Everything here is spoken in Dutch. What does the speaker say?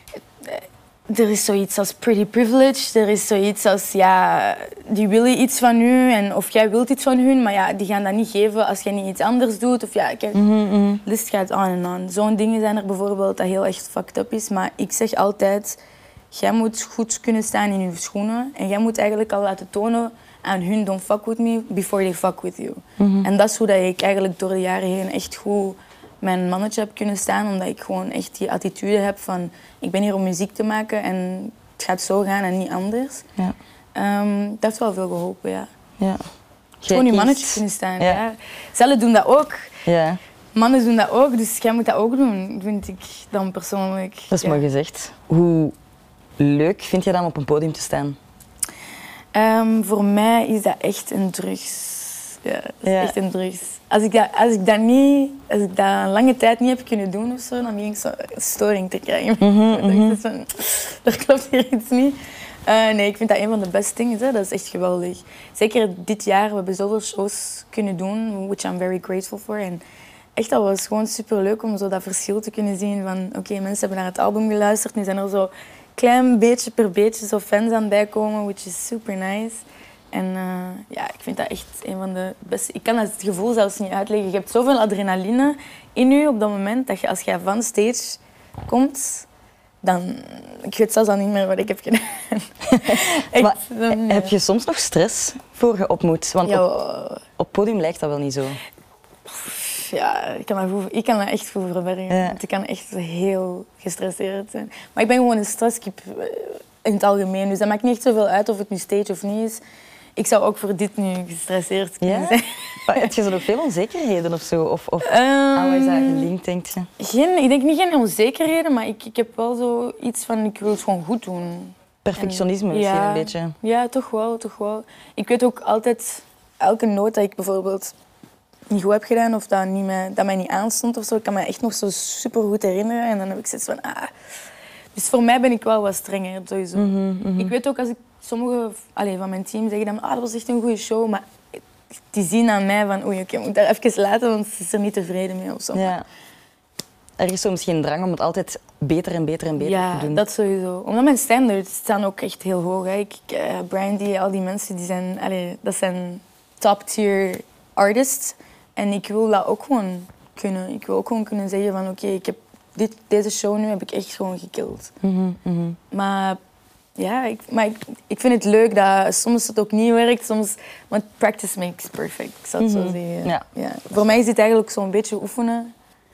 er is zoiets als pretty privilege, er is zoiets als, ja, die willen iets van u en of jij wilt iets van hun, maar ja, die gaan dat niet geven als jij niet iets anders doet. Of ja, kijk, Mhm, de list gaat aan en aan. Zo'n dingen zijn er bijvoorbeeld dat heel echt fucked up is, maar ik zeg altijd, jij moet goed kunnen staan in je schoenen en jij moet eigenlijk al laten tonen aan hun, don't fuck with me before they fuck with you. mhm. En dat is hoe dat ik eigenlijk door de jaren heen echt goed mijn mannetje heb kunnen staan, omdat ik gewoon echt die attitude heb van ik ben hier om muziek te maken en het gaat zo gaan en niet anders. Ja. Ehm, dat heeft wel veel geholpen, ja. ja. Gewoon je mannetje kunnen staan, Ja. doen dat ook. Ja, Mannen doen dat ook, dus jij moet dat ook doen, vind ik dan persoonlijk. dat is ja. mooi gezegd. Hoe leuk vind je dan op een podium te staan? Ehm, voor mij is dat echt een drugs. Ja, dat is Ja. echt een drugs. Als ik, dat, als, ik dat niet, als ik dat een lange tijd niet heb kunnen doen of zo, dan begin ik zo een storing te krijgen. Ik van, er klopt hier iets niet. Eh, nee, ik vind dat een van de beste dingen. Hè. Dat is echt geweldig. Zeker dit jaar, we hebben zoveel shows kunnen doen, which I'm very grateful for. En echt, dat was gewoon super leuk om zo dat verschil te kunnen zien van oké, mensen hebben naar het album geluisterd, nu zijn er zo klein beetje per beetje zo fans aan bijkomen, which is super nice. En eh, ja, ik vind dat echt een van de beste. Ik kan het gevoel zelfs niet uitleggen. Je hebt zoveel adrenaline in je op dat moment dat je als je van stage komt, dan ik weet zelfs al niet meer wat ik heb gedaan. Echt, Maar dan, Heb je soms nog stress voor je op moet? Want ja, op, op podium lijkt dat wel niet zo. ja, ik kan dat, goed, ik kan dat echt goed verbergen. Ja. Ik kan echt heel gestresseerd zijn. Maar ik ben gewoon een stresskip eh, in het algemeen. Dus dat maakt niet echt zoveel uit of het nu stage of niet is. Ik zou ook voor dit nu gestresseerd kunnen Ja? zijn. Maar heb je zo nog veel onzekerheden of zo? Of, of aan wat is dat gelinkt, denk je? geen, ik denk niet geen onzekerheden, maar ik, ik heb wel zoiets van ik wil het gewoon goed doen. Perfectionisme En- misschien ja. een beetje. Ja, toch wel, toch wel. Ik weet ook altijd, elke noot dat ik bijvoorbeeld niet goed heb gedaan of dat, niet mij, dat mij niet aanstond of zo, ik kan me echt nog zo super goed herinneren. En dan heb ik zoiets van, ah. Dus voor mij ben ik wel wat strenger, sowieso. Mhm, Ik weet ook als ik sommige allee, van mijn team zeggen dan, ah, dat was echt een goede show, maar die zien aan mij van, oei, oké, ik moet daar even laten, want ze is er niet tevreden mee of zo. Ja. Er is zo misschien een drang om het altijd beter en beter en beter Ja, te doen. dat sowieso. Omdat mijn standards staan ook echt heel hoog. Hè. Ik, eh, Brandy, al die mensen, die zijn, allee, dat zijn top-tier artists. En ik wil dat ook gewoon kunnen. Ik wil ook gewoon kunnen zeggen van oké, ik heb dit, deze show nu heb ik echt gewoon gekild. Mhm, mhm. Maar ja, ik, maar ik, ik vind het leuk dat soms het ook niet werkt. Soms, want practice makes perfect, ik zou het zo Mhm. zeggen. Ja. Voor mij is dit eigenlijk zo'n beetje oefenen.